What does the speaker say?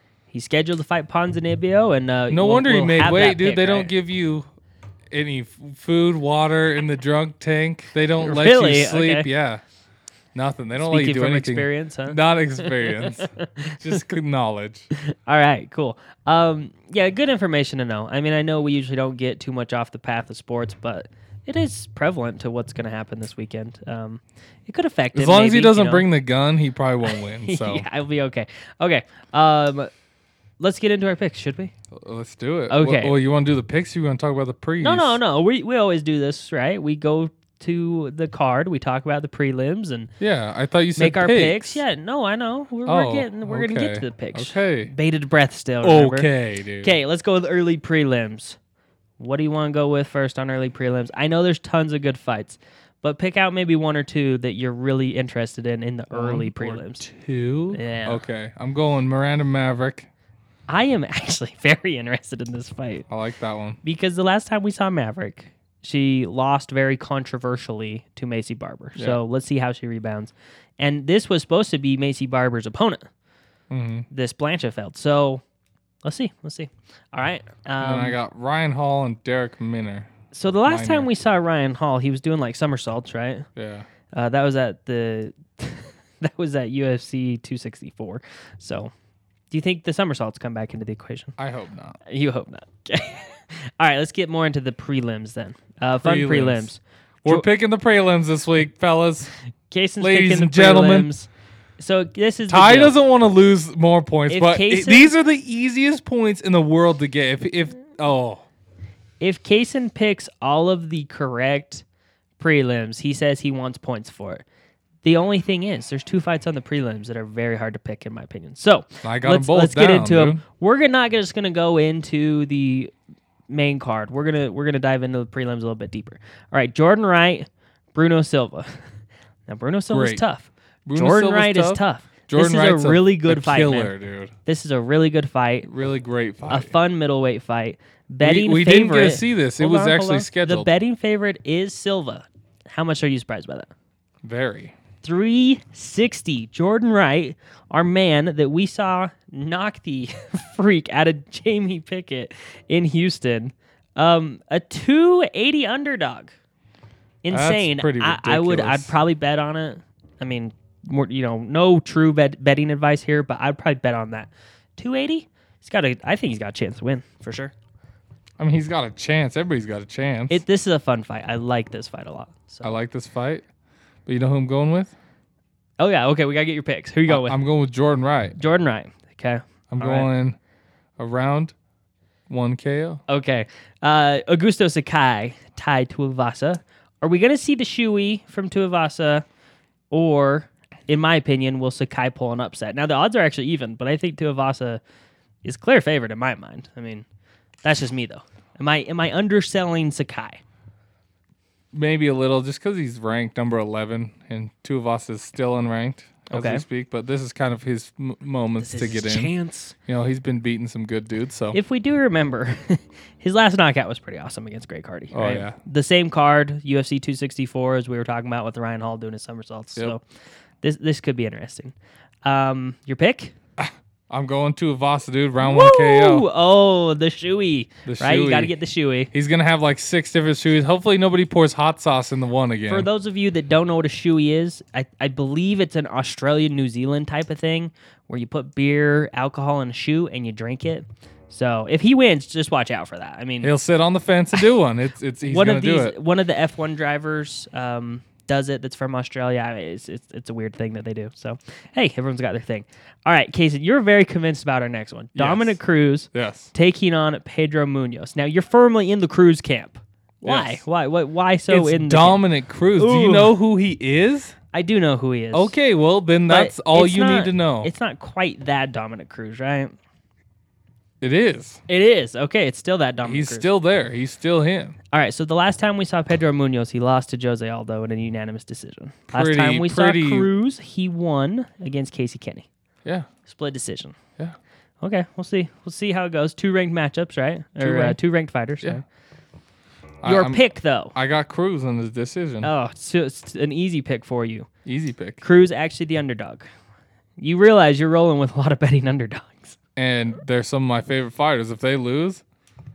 He scheduled to fight Ponzinibbio, and uh, No we'll- wonder we'll he made have weight, that dude. pick, they don't right? give you any f- food, water in the drunk tank. They don't let Really? you sleep. Okay. Yeah, nothing. They don't let you Speaking do from anything. experience, huh? Not experience, just c- knowledge. All right, cool. Um, yeah, good information to know. I mean, I know we usually don't get too much off the path of sports, but it is prevalent to what's going to happen this weekend. Um, it could affect As him, long as maybe, he you doesn't know. bring the gun, he probably won't win. So yeah, I'll be okay. Okay, um, let's get into our picks, should we? let's do it. Okay. Well, you want to do the picks? Or you want to talk about the pre? No, no, no. We we always do this, right? We go to the card, we talk about the prelims, and Yeah, I thought you said make our picks. picks. Yeah, no, I know. We're, we're Oh, getting we're gonna get to okay. the picks. Okay. Bated breath still. Remember? Okay, dude. Okay, let's go with early prelims. What do you want to go with first on early prelims? I know there's tons of good fights, but pick out maybe one or two that you're really interested in in the early prelims. Two. Yeah. Okay, I'm going Miranda Maverick. I am actually very interested in this fight I like that one. because the last time we saw Maverick, she lost very controversially to Macy Barber. So let's see how she rebounds. And this was supposed to be Macy Barber's opponent, this Blanchefeld. So let's see. Let's see. All right. And Um, then I got Ryan Hall and Derek Minner. So the last Minor. time we saw Ryan Hall, he was doing like somersaults, right? Yeah. Uh, that was at the that was at UFC 264. So, do you think the somersaults come back into the equation? I hope not. You hope not. Okay. All right, let's get more into the prelims then. Uh, fun prelims. Prelims. We're picking the prelims this week, fellas. Jason's Ladies picking and the gentlemen. prelims. So this is the Ty deal. doesn't want to lose more points, If but i- Kasem- these are the easiest points in the world to get. If, if oh, If Kaysen picks all of the correct prelims, he says he wants points for it. The only thing is, there's two fights on the prelims that are very hard to pick, in my opinion. So I got 'em let's, both let's get down, into 'em. dude. We're gonna- not just gonna go into the main card. We're gonna we're gonna dive into the prelims a little bit deeper. All right, Jordan Wright, Bruno Silva. Now Bruno Silva's Great. tough. Bruno Jordan Silva's Wright is tough. tough. this Jordan is Wright's a really good a fight, man. killer, dude. This is a really good fight. Really great A fight. fun middleweight fight. Betting we we didn't favorite. get to see this. It Hold was on, hold actually on. The scheduled. betting favorite is Silva. How much are you surprised by that? Very. 360. Jordan Wright, our man that we saw knock the freak out of Jamie Pickett in Houston. Um, a 280 underdog. Insane. pretty I, I would. I'd ridiculous. probably bet on it. I mean, more, you know, no true bet, betting advice here, but I'd probably bet on that. 280. He's got a. I think he's got a chance to win for sure. I mean, he's got a chance. Everybody's got a chance. It, this is a fun fight. I like this fight a lot. So. I like this fight, but you know who I'm going with? Oh yeah, okay. We gotta get your picks. Who you going with? I'm going with Jordan Wright. Jordan Wright. Okay. I'm All right. going around one KO. Okay. Uh, Augusto Sakai tied to Tuivasa. Are we gonna see the Shui from Tuivasa, or in my opinion, will Sakai pull an upset? Now the odds are actually even, but I think Tuivasa is clear favorite in my mind. I mean, that's just me though. Am I am I underselling Sakai? Maybe a little, just because he's ranked number 11, and two of us is still unranked as Okay. we speak. But this is kind of his m- moments This to is get his in. chance. You know, he's been beating some good dudes. So If we do remember, his last knockout was pretty awesome against Greg Hardy. Oh, right? yeah. the same card UFC 264 as we were talking about with Ryan Hall doing his somersaults. So this this could be interesting. Um, your pick? I'm going to Avasa, dude. Round one KO. Woo! Oh, the shoey. The right, you got to shoey. get the shoey. He's gonna have like six different shoes. Hopefully, nobody pours hot sauce in the one again. For those of you that don't know what a shoey is, I, I believe it's an Australian New Zealand type of thing where you put beer, alcohol in a shoe and you drink it. So if he wins, just watch out for that. I mean, He'll sit on the fence and do one. It's it's he's one gonna of do these, it. one of the F one drivers um, does it. That's from Australia. I mean, it's, it's it's a weird thing that they do. So hey, everyone's got their thing. All right, Casey, you're very convinced about our next one. Dominic Cruz Yes. taking on Pedro Munoz. Now you're firmly in the Cruz camp. Why? Yes. Why? Why? Why so it's in? The camp? Dominic Cruz. Do you Ooh. know who he is? I do know who he is. Okay, well then but that's all it's you not- need to know. It's not quite that Dominic Cruz, right? It is. It is okay. It's still that Dominic. He's Cruz. still there. He's still him. All right, so the last time we saw Pedro Munoz, he lost to Jose Aldo in a unanimous decision. last Pretty- time we pretty- saw Cruz, he won against Casey Kenny. Yeah. Split decision. Yeah. Okay, we'll see. We'll see how it goes. Two ranked matchups, right? Or two ranked, uh, ranked- two ranked fighters. Yeah. sorry. Your I, I'm- pick, though. I got Cruz on his decision. oh, so it's an easy pick for you. Easy pick. Cruz actually the underdog. You realize you're rolling with a lot of betting underdogs. And they're some of my favorite fighters. If they lose,